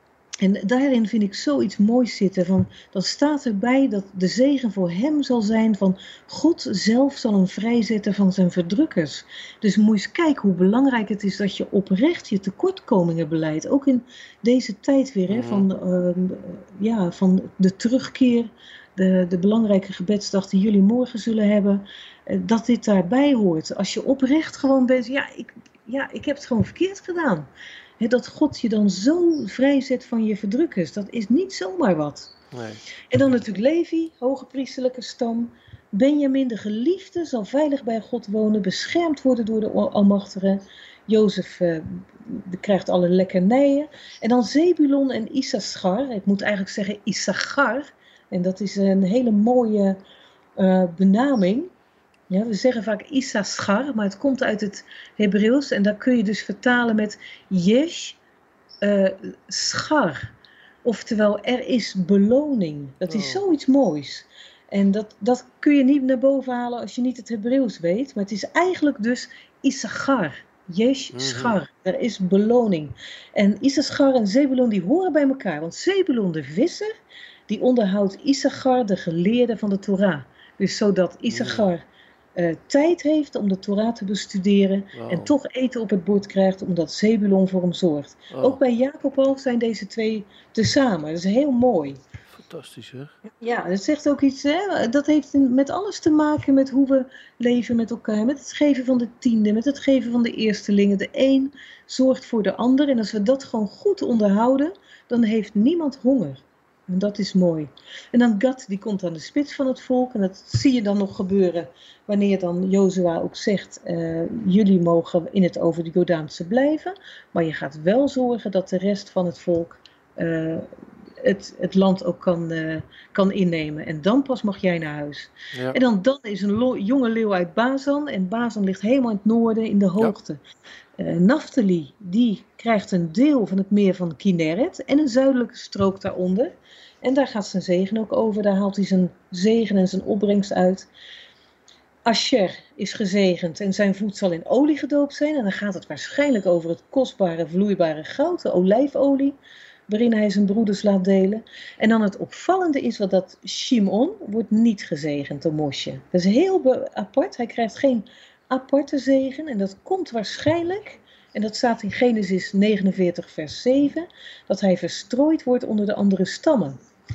En daarin vind ik zoiets moois zitten. Van, dan staat erbij dat de zegen voor hem zal zijn van God zelf zal hem vrijzetten van zijn verdrukkers. Dus moet je eens kijken hoe belangrijk het is dat je oprecht je tekortkomingen beleidt. Ook in deze tijd weer, hè, van, ehm, ja, van de terugkeer, de, de belangrijke gebedsdag die jullie morgen zullen hebben. eh, Dat dit daarbij hoort. Als je oprecht gewoon bent, ja, ik, ja, ik heb het gewoon verkeerd gedaan. Dat God je dan zo vrijzet van je verdrukkers, dat is niet zomaar wat. Nee. En dan natuurlijk Levi, hoge priesterlijke stam. Benjamin, de geliefde, zal veilig bij God wonen, beschermd worden door de Almachtige. Jozef eh, krijgt alle lekkernijen. En dan Zebulon en Issachar. Ik moet eigenlijk zeggen Issachar. En dat is een hele mooie eh, benaming. Ja, we zeggen vaak Issachar, maar het komt uit het Hebreeuws. En daar kun je dus vertalen met Yesh eh, schar. Oftewel, er is beloning. Dat is Oh. zoiets moois. En dat, dat kun je niet naar boven halen als je niet het Hebreeuws weet. Maar het is eigenlijk dus Issachar. Yesh Mhm. schar. Er is beloning. En Issachar en Zebulon die horen bij elkaar. Want Zebulon de visser, die onderhoudt Issachar de geleerde van de Torah. Dus zodat Issachar eh, tijd heeft om de Torah te bestuderen. En toch eten op het bord krijgt omdat Zebulon voor hem zorgt. Ook bij Jacob al zijn deze twee tezamen. Dat is heel mooi. Fantastisch zeg. Ja, dat zegt ook iets. Hè? Dat heeft met alles te maken met hoe we leven met elkaar. Met het geven van de tiende, met het geven van de eerstelingen. De een zorgt voor de ander. En als we dat gewoon goed onderhouden, dan heeft niemand honger. En dat is mooi. En dan Gad, die komt aan de spits van het volk. En dat zie je dan nog gebeuren wanneer dan Jozua ook zegt... eh, jullie mogen in het over de Jordaanse blijven. Maar je gaat wel zorgen dat de rest van het volk... eh, het, het land ook kan, eh, kan innemen. En dan pas mag jij naar huis. Ja. En dan, dan is een jonge leeuw uit Bazan. En Bazan ligt helemaal in het noorden, in de hoogte. Eh, Naphtali, die krijgt een deel van het meer van Kinneret. En een zuidelijke strook daaronder. En daar gaat zijn zegen ook over. Daar haalt hij zijn zegen en zijn opbrengst uit. Asher is gezegend en zijn voet zal in olie gedoopt zijn. En dan gaat het waarschijnlijk over het kostbare vloeibare goud, de olijfolie, waarin hij zijn broeders laat delen. En dan het opvallende is wat dat Shimon wordt niet gezegend door Mosje. Dat is heel apart. Hij krijgt geen aparte zegen. En dat komt waarschijnlijk, en dat staat in Genesis 49 vers 7, dat hij verstrooid wordt onder de andere stammen.